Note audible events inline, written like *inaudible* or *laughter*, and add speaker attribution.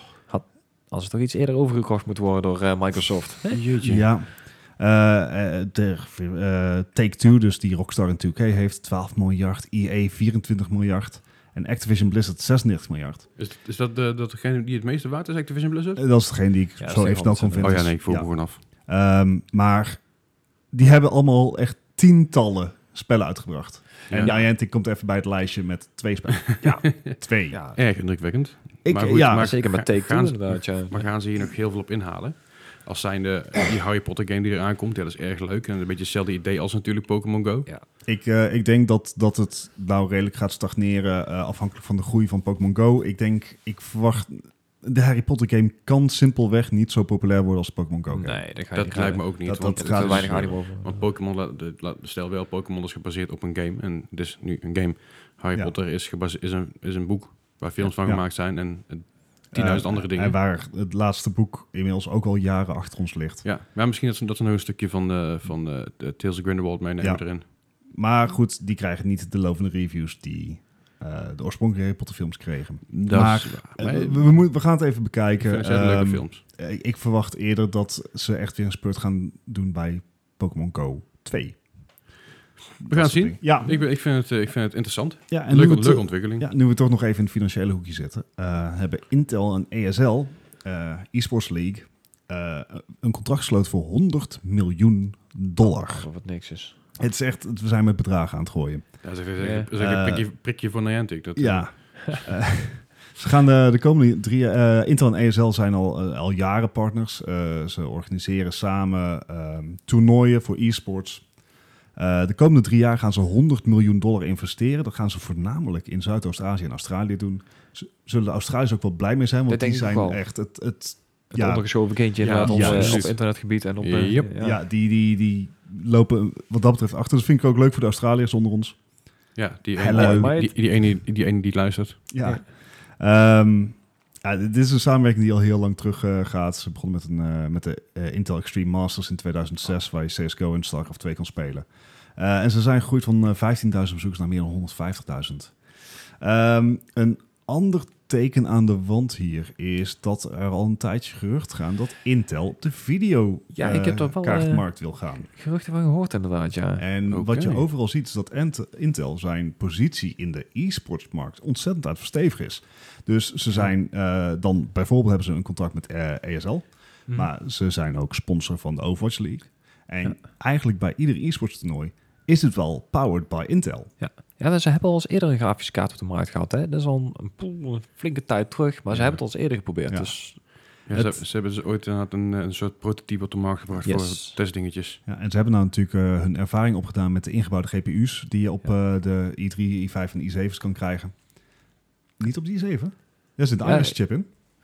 Speaker 1: als er toch iets eerder overgekocht moet worden door eh, Microsoft. Hè?
Speaker 2: Jeetje.
Speaker 3: Ja. Eh, eh, de, eh, Take-Two, dus die Rockstar in 2K, heeft 12 miljard. EA 24 miljard. En Activision Blizzard 36 miljard.
Speaker 2: Is, is dat eh, datgene die het meeste waard is, Activision Blizzard?
Speaker 3: Eh, Dat is degene die ik
Speaker 1: Ja, dat
Speaker 3: zo
Speaker 1: is
Speaker 3: even snel kon
Speaker 1: honderd,
Speaker 3: vinden.
Speaker 2: oh ja, nee, ik voel
Speaker 3: Ja.
Speaker 2: me gewoon af.
Speaker 3: Ehm, maar die hebben allemaal echt tientallen spellen uitgebracht. En
Speaker 2: Ja.
Speaker 3: Niantic komt even bij het lijstje met twee
Speaker 2: *laughs*
Speaker 3: spellen. ja, twee.
Speaker 1: Ja,
Speaker 2: Erg indrukwekkend.
Speaker 3: Ik,
Speaker 2: Maar goed,
Speaker 3: ja,
Speaker 2: maar-
Speaker 1: zeker met
Speaker 2: ga-
Speaker 1: Take-Two
Speaker 2: gaan ze-
Speaker 1: inderdaad. Ja.
Speaker 2: Maar gaan ze hier nog heel veel op inhalen? Als zijnde eh, die Harry Potter game die eraan komt. Ja, dat is erg leuk. En een beetje hetzelfde idee als natuurlijk Pokémon Go.
Speaker 3: ik, eh, ik denk dat, dat het nou redelijk gaat stagneren eh, afhankelijk van de groei van Pokémon Go. Ik denk, ik verwacht... De Harry Potter game kan simpelweg niet zo populair worden als de Pokémon Go game.
Speaker 1: Nee, dat ga je
Speaker 2: Dat
Speaker 1: niet
Speaker 2: lijkt me
Speaker 1: redden.
Speaker 2: ook niet.
Speaker 3: Dat-
Speaker 2: want
Speaker 3: dat
Speaker 1: Er
Speaker 2: het
Speaker 3: gaat
Speaker 1: gaat
Speaker 2: is-
Speaker 3: dus-
Speaker 1: weinig animo over.
Speaker 2: Want Pokémon, la- de- la- stel wel, Pokémon is gebaseerd op een game. En dus nu een game. Harry
Speaker 3: Ja.
Speaker 2: Potter is, gebase- is, een, is een boek waar films van
Speaker 3: Ja.
Speaker 2: gemaakt zijn. En eh, 10.000
Speaker 3: Eh,
Speaker 2: andere dingen.
Speaker 3: En waar het laatste boek inmiddels ook al jaren achter ons ligt.
Speaker 2: Ja, maar misschien dat ze, dat ze nog een stukje van, eh van eh, de Tales of Grindelwald meenemen
Speaker 3: Ja.
Speaker 2: erin.
Speaker 3: Maar goed, die krijgen niet de lovende reviews die eh, de oorspronkelijke Harry Potter films kregen.
Speaker 2: Dat
Speaker 3: maar
Speaker 2: is waar.
Speaker 3: Eh,
Speaker 2: Maar
Speaker 3: we,
Speaker 2: ik
Speaker 3: we moeten- we gaan het even bekijken.
Speaker 2: vind het hele leuke
Speaker 3: Ehm,
Speaker 2: films.
Speaker 3: eh, Ik verwacht eerder dat ze echt weer een spurt gaan doen bij Pokémon Go 2.
Speaker 2: We gaan het zien.
Speaker 3: Ja,
Speaker 2: Ik, ben- ik, vind het, eh, ik vind het interessant.
Speaker 3: ja en nu,
Speaker 2: Leuke,
Speaker 3: we to-
Speaker 2: leuke ontwikkeling.
Speaker 3: ja, nu we toch nog even in het financiële hoekje zitten, eh, hebben Intel en ESL, eh eSports League, eh, een contract gesloten voor 100 miljoen dollar.
Speaker 1: Alsof het niks is.
Speaker 3: Het is echt, we zijn met bedragen aan het gooien.
Speaker 2: Dat is even- even-
Speaker 1: Ja.
Speaker 2: dat is even
Speaker 3: Eh,
Speaker 2: een prikje, prikje voor Niantic. Dat,
Speaker 3: Ja. Eh, *laughs* ze gaan de, de komende drie jaar... eh, Intel en ESL zijn al, eh, al jaren partners. Eh, ze organiseren samen ehm, toernooien voor e-sports. Eh, de komende drie jaar gaan ze 100 miljoen dollar investeren. Dat gaan ze voornamelijk in Zuidoost-Azië en Australië doen. Z- zullen de Australiërs ook wel blij mee zijn, want
Speaker 1: Dat denk
Speaker 3: die
Speaker 1: ik
Speaker 3: zijn
Speaker 1: ook wel.
Speaker 3: echt het... het
Speaker 1: Het
Speaker 3: ja,
Speaker 1: ondergeschoven kindje
Speaker 2: Ja,
Speaker 1: inderdaad op,
Speaker 3: ja,
Speaker 1: eh,
Speaker 3: precies.
Speaker 1: op internetgebied en op... eh,
Speaker 2: Yep.
Speaker 3: ja. die, die, die lopen wat dat betreft achter. Dat vind ik ook leuk voor de Australiërs onder ons.
Speaker 2: Ja, die,
Speaker 3: Hello,
Speaker 2: ene,
Speaker 1: mate.
Speaker 2: die, die, ene, die ene die luistert.
Speaker 3: Ja. Ehm, ja, dit is een samenwerking die al heel lang terug eh, gaat. Ze begonnen met, een, eh, met de eh, Intel Extreme Masters in 2006, waar je CSGO en StarCraft 2 kon spelen. Eh, en ze zijn gegroeid van eh, 15.000 bezoekers naar meer dan 150.000. Ehm, een ander teken aan de wand hier is dat er al een tijdje gerucht gaan dat Intel op de video
Speaker 1: Ja, ik heb
Speaker 3: eh,
Speaker 1: daar wel, eh,
Speaker 3: kaartmarkt wil gaan.
Speaker 1: Geruchten van gehoord inderdaad, ja.
Speaker 3: En
Speaker 2: Oké.
Speaker 3: wat je overal ziet is dat Ent- Intel zijn positie in de e-sportsmarkt ontzettend aan het verstevigen is. Dus ze zijn eh, dan bijvoorbeeld hebben ze een contract met eh, ESL,
Speaker 1: Hm.
Speaker 3: maar ze zijn ook sponsor van de Overwatch League. En
Speaker 1: Ja.
Speaker 3: eigenlijk bij ieder e-sports toernooi is het wel powered by Intel.
Speaker 1: Ja, maar ze hebben al eens eerder een grafische kaart op de markt gehad. Hè? Dat is al een, poel- een flinke tijd terug, maar ze
Speaker 2: Ja.
Speaker 1: hebben het al eens eerder geprobeerd.
Speaker 3: Ja.
Speaker 1: Dus
Speaker 2: Ja,
Speaker 3: Het-
Speaker 2: ze, ze hebben dus ooit inderdaad een, eh, een soort prototype op de markt gebracht
Speaker 1: Yes.
Speaker 2: voor testdingetjes.
Speaker 3: Ja, en ze hebben nou natuurlijk eh, hun ervaring opgedaan met de ingebouwde GPU's die je op eh, de i3, i5 en i7's kan krijgen. Niet op de i7. Daar zit een
Speaker 1: Ja,
Speaker 3: Iris chip in.